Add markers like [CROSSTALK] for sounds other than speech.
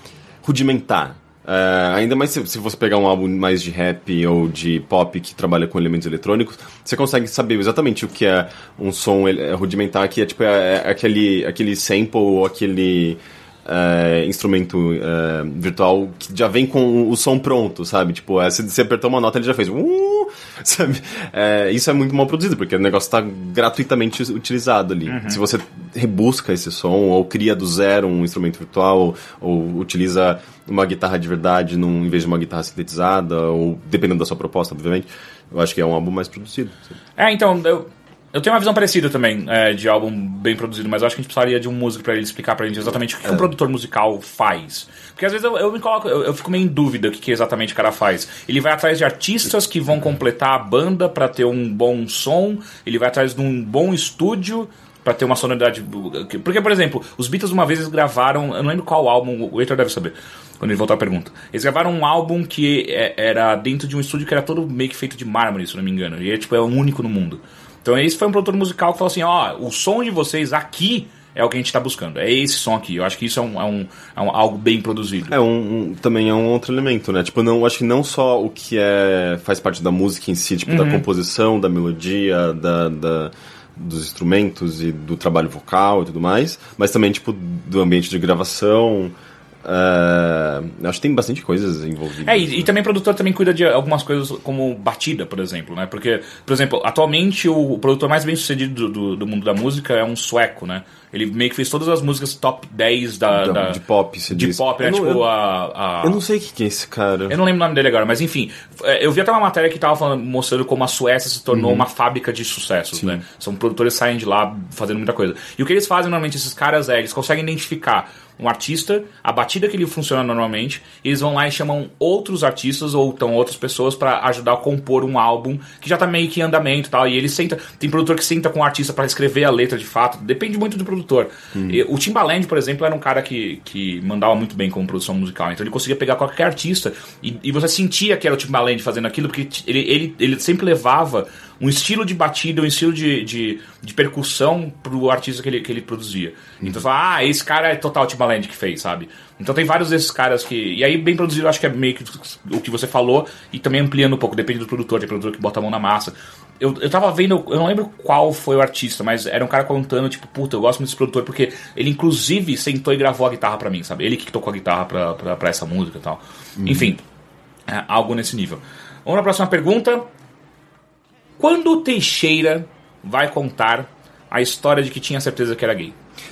Rudimentar. É, ainda mais se, se você pegar um álbum mais de rap ou de pop que trabalha com elementos eletrônicos, você consegue saber exatamente o que é um som ele- rudimentar, que é tipo é, é aquele, aquele sample ou aquele é, instrumento é, virtual que já vem com o som pronto, sabe? Tipo, é, se você apertou uma nota, ele já fez. Uh, [LAUGHS] sabe? É, isso é muito mal produzido, porque o negócio está gratuitamente utilizado ali. Se você rebusca esse som, ou cria do zero um instrumento virtual, ou, ou utiliza uma guitarra de verdade num, em vez de uma guitarra sintetizada, ou dependendo da sua proposta, obviamente, eu acho que é um álbum mais produzido. sabe? É, então, eu, eu tenho uma visão parecida também é, de álbum bem produzido, mas eu acho que a gente precisaria de um músico pra ele explicar pra gente exatamente o que, que um produtor musical faz. Porque às vezes eu, eu me coloco, eu, eu fico meio em dúvida o que, que exatamente o cara faz. Ele vai atrás de artistas que vão completar a banda pra ter um bom som, ele vai atrás de um bom estúdio pra ter uma sonoridade. Porque, por exemplo, os Beatles uma vez eles gravaram, eu não lembro qual álbum, o Heitor deve saber, quando ele voltar a pergunta. Eles gravaram um álbum que é- era dentro de um estúdio que era todo meio que feito de mármore, se não me engano. E é, tipo, é o único no mundo. Então esse foi um produtor musical que falou assim, ó, o som de vocês aqui é o que a gente tá buscando. É esse som aqui. Eu acho que isso é, um, é, um, é um- algo bem produzido. É um, um- também é um outro elemento, né? Tipo, não, acho que não só o que é faz parte da música em si, tipo, da composição, da melodia, da, da, dos instrumentos e do trabalho vocal e tudo mais, mas também, tipo, do ambiente de gravação. É, acho que tem bastante coisas envolvidas. É, e, e também o produtor também cuida de algumas coisas como batida, por exemplo, né? Porque, por exemplo, atualmente o, produtor mais bem sucedido do, do, do mundo da música é um sueco, né? Ele meio que fez todas as músicas top 10 da, Da- da- de pop, se de diz. pop, né? Eu não- tipo eu- a, a- Eu não sei o que que é esse cara. Eu não lembro o nome dele agora, mas enfim. é, Eu vi até uma matéria que tava falando, mostrando como a Suécia se Uhum. tornou uma fábrica de sucessos, né? São produtores que saem de lá fazendo muita coisa. E o que eles fazem normalmente, esses caras, é eles conseguem identificar um artista, a batida que ele funciona normalmente, eles vão lá e chamam outros artistas ou então outras pessoas pra ajudar a compor um álbum que já tá meio que em andamento e tal. E ele senta. Tem produtor que senta com o artista pra escrever a letra de fato. Depende muito do produtor. E o Timbaland, por exemplo, era um cara que, que mandava muito bem com produção musical. Então ele conseguia pegar qualquer artista e, e você sentia que era o Timbaland fazendo aquilo, porque ele, ele, ele sempre levava um estilo de batida, um estilo de, de, de percussão pro artista que ele, que ele produzia. Então você fala, ah, esse cara é total Timbaland que fez, sabe? Então tem vários desses caras que. E aí, bem produzido, acho que é meio que o que você falou, e também ampliando um pouco, depende do produtor, tem produtor que bota a mão na massa. Eu, eu tava vendo, eu não lembro qual foi o artista, mas era um cara contando, tipo, puta, eu gosto muito desse produtor porque ele inclusive sentou e gravou a guitarra pra mim, sabe? Ele que tocou a guitarra pra, pra, pra essa música e tal. Enfim, é, algo nesse nível. Vamos na próxima pergunta. Quando o Teixeira vai contar a história de que tinha certeza que era gay?